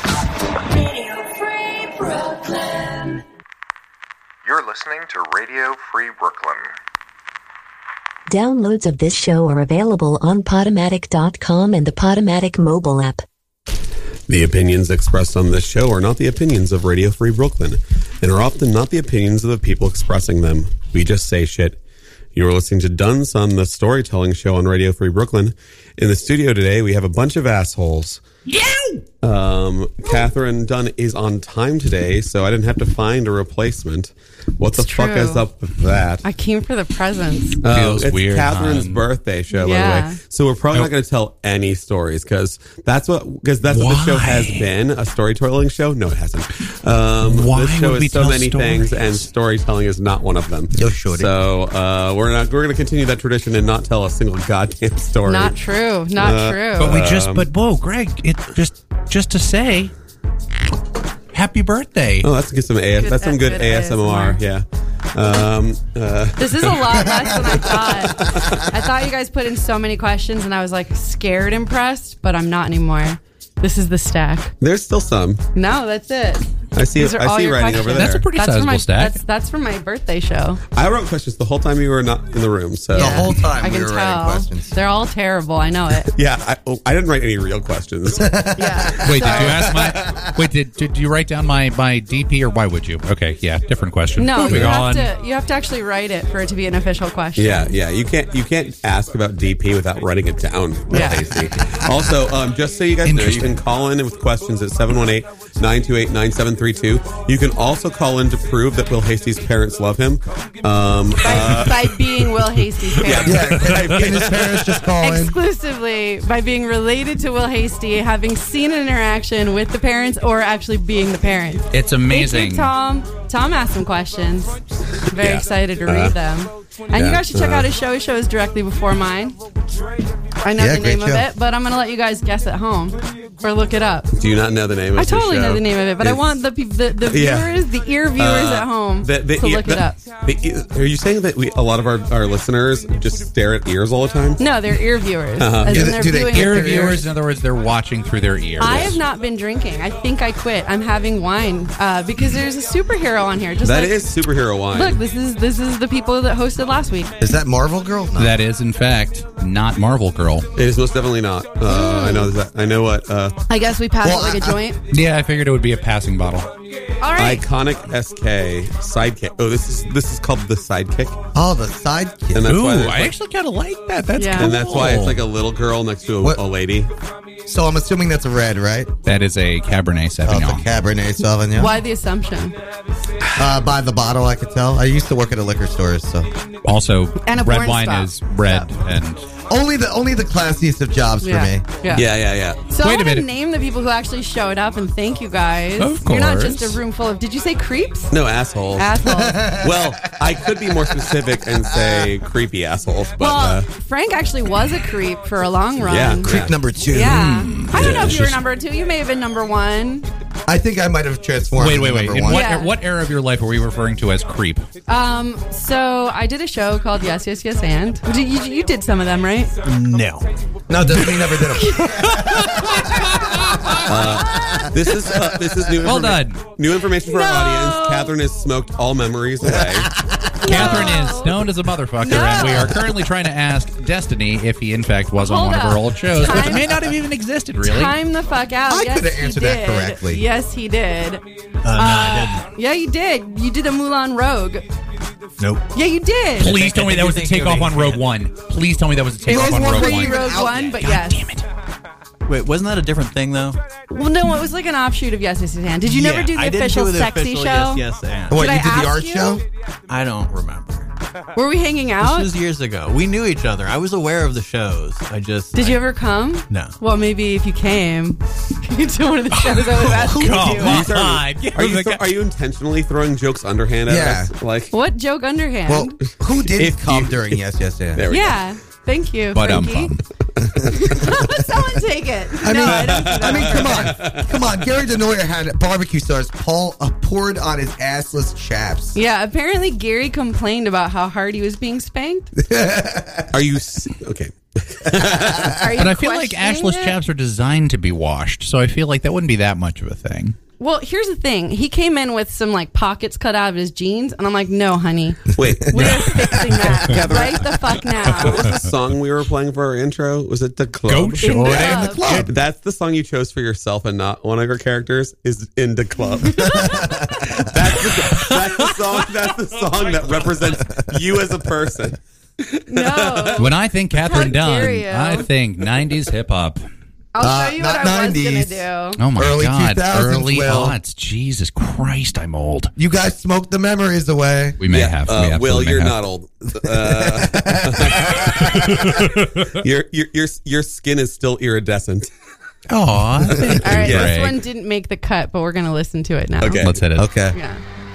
Radio Free Brooklyn. You're listening to Radio Free Brooklyn. Downloads of this show are available on Podomatic.com and the Podomatic mobile app. The opinions expressed on this show are not the opinions of Radio Free Brooklyn and are often not the opinions of the people expressing them. We just say shit. You are listening to Dunsun, the storytelling show on Radio Free Brooklyn. In the studio today, we have a bunch of assholes. Um, Catherine Dunn is on time today, so I didn't have to find a replacement. What the It's fuck is true. up with that? I came for the presents. Feels Um, it's weird, Catherine's hon. Oh. birthday show, by the Yeah. way. So we're probably not going to tell any stories because that's what because that's what the show Why? has been a storytelling show. No, it hasn't. Um, Why this show would is we so tell many things, stories? and storytelling is not one of them. No, shorty. So uh, we're not we're going to continue that tradition and not tell a single goddamn story. Not true. Not Uh, true. But we just, but whoa, Greg, it just, just to say, happy birthday. Oh, that's good. Some AS, that's some good, good ASMR. ASMR. Yeah. Um, uh, this is a lot less than I thought. I thought you guys put in so many questions, and I was like scared impressed, but I'm not anymore. This is the stack. there's still some. No, that's it. I see. I These see are all writing your over questions. there. That's a pretty for sizable my, stack. That's, that's for my birthday show. I wrote questions the whole time you were not in the room. So Yeah. whole time I we can were writing tell. questions. They're all terrible. I know it. Yeah, I, oh, I didn't write any real questions. Yeah. Wait, did you ask my? Wait, did, did you write down my my DP or why would you? Okay, yeah, different question. No, Moving you on. have to. You have to actually write it for it to be an official question. yeah, yeah. You can't you can't ask about DP without writing it down. Yeah. Lacey. also, um, just so you guys know, you Interesting. can call in with questions at 718-928-9732. You can also call in to prove that Will Hastie's parents love him. Um, By, by being Will Hastie's parents. Can his parents just call in? exclusively by being related to Will Hasty, having seen an interaction with the parents, or actually being the parent. It's amazing. Thank you, Tom. Tom asked some questions. Very Yeah. excited to read Uh-huh. them. And Yeah. you guys should check Uh-huh. out his show. His show is directly before mine. I know Yeah, the great name of show. it, but I'm going to let you guys guess at home or look it up. do you not know the name of I the show? totally know the name of it, but I It's- want the pe- the, the Yeah. Uh, viewers, the ear viewers at home, The- the to ear- look it the- up. the ear- are you saying that we, a lot of our, our listeners just stare at ears all the time? No, they're ear viewers. Uh-huh. as Do in they- they're do they viewing ear with Ear their ears. viewers, in other words, they're watching through their ears. I have not been drinking. I think I quit. I'm having wine uh, because there's a superhero on here. Just That like, is superhero wine. Look, this is this is the people that hosted last week. Is that Marvel Girl? No. That is, in fact, not Marvel Girl. It is most definitely not. Uh, I know that. I know what uh, I guess we passed Well, it like a I- I- joint. Yeah, I figured it would be a passing bottle. All right. iconic SK sidekick. Oh, this is this is called the sidekick, oh, the sidekick. and that's Ooh, why there's I like- actually kind of like that. That's Yeah. cool. and that's why it's like a little girl next to a, What- a lady. So I'm assuming that's a red, right? that is a Cabernet Oh, it's Sauvignon. a Cabernet Sauvignon. Why the assumption? Uh, by the bottle, I could tell. I used to work at a liquor store, so also, And a red porn wine stop. is red and only the only the classiest of jobs Yeah. for me. yeah. Yeah, yeah, yeah. So Wait I a want to minute. name the people who actually showed up and thank you guys. Of You're not just course. a room full of. Did you say creeps? No assholes. Assholes. well, I could be more specific and say creepy assholes, but well, uh, Frank actually was a creep for a long run. yeah, Creep yeah. number two. Yeah. I don't know if it's you were just- number two. You may have been number one. I think I might have transformed. Wait, into wait, wait. number In one. what, Yeah. what era of your life are we referring to as creep? Um, so I did a show called Yes, Yes, Yes, and you, you, you did some of them, right? No. No, it doesn't mean never did. them. This is uh, this is new. Well informa- done. New information for No. our audience. Catherine has smoked all memories away. Catherine is stoned as a motherfucker, No. and we are currently trying to ask Destiny if he, in fact, was on Hold one of her up. old shows, Time- which may not have even existed, really. Time the fuck out. I yes, could've he answered that did. correctly. Yes, he did. Uh, yeah, you did. You did a Mulan Rogue. Nope. Yeah, you did. Please tell me that was a takeoff on Rogue One. Please tell me that was a There takeoff was on one Rogue for you, One. Rogue One, but yes. Damn it. Wait, wasn't that a different thing though? Well, no, it was like an offshoot of Yes, Yes, Yes, and. Did you never do the I didn't official do the sexy official show? Yes, yes, and. Did What I you did ask the art you? show? I don't remember. Were we hanging out? This was years ago. We knew each other. I was aware of the shows. I just did I- you ever come? No. Well, maybe if you came to one of the shows, I was asking you. to. Come on. Are you th- are you intentionally throwing jokes underhand at Yeah. us? Like What joke underhand? Well, who did If come you- during Yes, Yes, and? there we go. yeah. Thank you, But um, Frankie. Someone take it. I mean, no, I, I don't do that. mean, come on, come on. Gary Denoyer had barbecue sauce Paul uh, poured on his assless chaps. Yeah, apparently Gary complained about how hard he was being spanked. Are you s- okay? Are you But I feel like questioning ashless it? chaps are designed to be washed, so I feel like that wouldn't be that much of a thing. Well, here's the thing. He came in with some like pockets cut out of his jeans, and I'm like, no, honey, Wait, we're fixing that right the fuck what was now. the song we were playing for our intro? Was it the club? Go shorty. In the Yeah, That's the song you chose for yourself and not one of your characters is in the club. that's, the, that's the song. That's the song that represents you as a person. No, When I think Catherine How Dunn, dare you. I think '90s hip hop. I'll show you Uh, what not I was 90s. gonna do. Oh my Early god, 2000s, early Will. aughts. Jesus Christ, I'm old. You guys smoked the memories away. We may have. uh, we have Will, we may you're have. not old. Uh, your, your your your skin is still iridescent. Aw, thank All right, you, this Greg. one didn't make the cut, but we're gonna listen to it now. Okay. Let's hit it. Okay. Yeah.